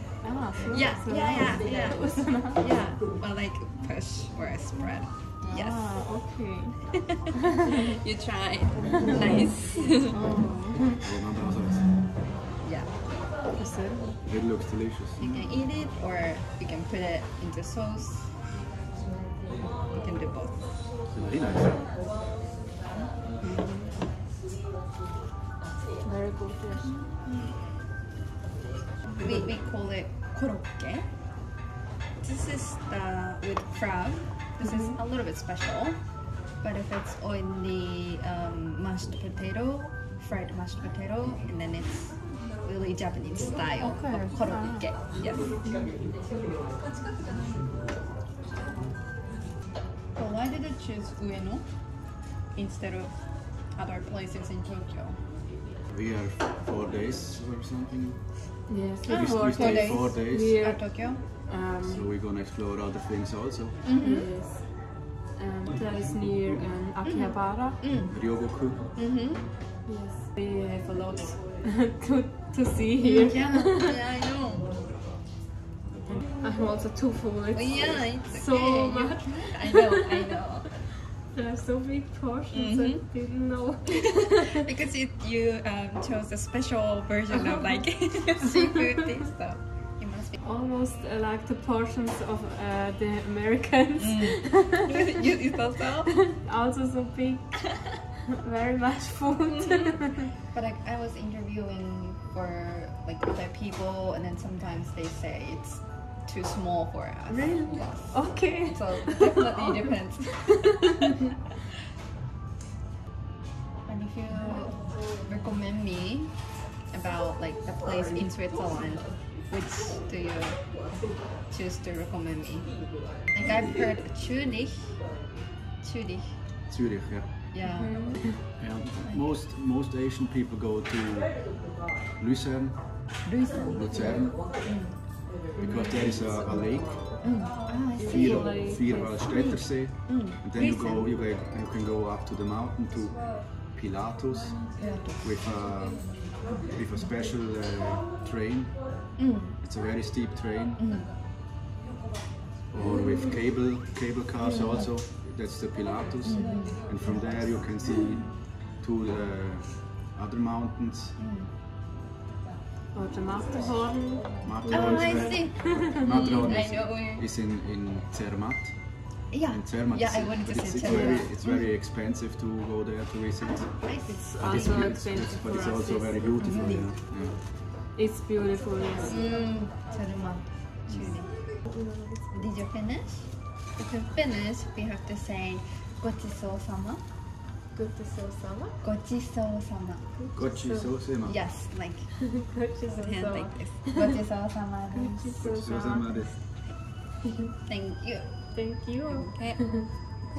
ah, so Yeah, yeah, yeah, yeah. was Yeah, or like push or spread. Yes, Ah, okay. you try. nice. Oh, yeah. It looks delicious. you can eat it or you can put it into sauce. You can do both. Very nice. Very good, yes. We, we call it korokke. This is the with crab. This is a little bit special, but if it's on the um, mashed potato, fried mashed potato, and then it's really Japanese style Okay. of korokke. Yes. So why choose Ueno instead of other places in Tokyo? We are four days or something. Yes, We, we we stay days. four days. here. At Tokyo? So Um, we're gonna explore other things also. yes. and that is near um, Akihabara. Ryogoku. Mm-hmm. Yes, we have a lot to, to see here. Yeah, yeah, I know. I'm also too full. It's Yeah, it's so okay. Much. I know, I know. There are so big portions. I Mhm. didn't know. because it, you um, chose a special version of like seafood thing, so it must be. Almost uh, like the portions of uh, the Americans. you, you thought so? also so big. Very much food. But like I was interviewing for like other people, and then sometimes they say it's too small for us. Really? Yes. okay. So definitely depends. and if you recommend me about like a place in Switzerland, which do you choose to recommend me? Like I've heard Zurich. Zurich. Zurich, yeah. Yeah. Mm-hmm. yeah. Most most Asian people go to Lucerne, Lucerne. Luzern, mm. Because there is a, a lake, Ah, I see. Vier, Lake. Vierwaldstättersee, Mm. and then you go you, go, you can go up to the mountain to Pilatus with a with a special uh, train. Mm. It's a very steep train, Mm. or with cable cable cars also. That's the Pilatus, Mm-hmm. and from there you can see to the other mountains. Or the Matterhorn. Matterhorn Oh, I see. Matterhorn I is, know where. is in in Zermatt. Yeah. In Zermatt, Yeah, I wanted to but it's, say it's very it's very expensive to go there to visit. It's But it's, also it's, expensive it's, but it's also very beautiful. Yeah. yeah. It's beautiful, yes. Mm, Zermatt. Did you finish? If you finish, we have to say gochiso-sama. Good to see summer. Gochiso-sama. Gochi Sosema. Yes, like Good to see hand summer. like this. Gochiso-sama. Gochi Sosema desu. Thank you. Thank you. Okay.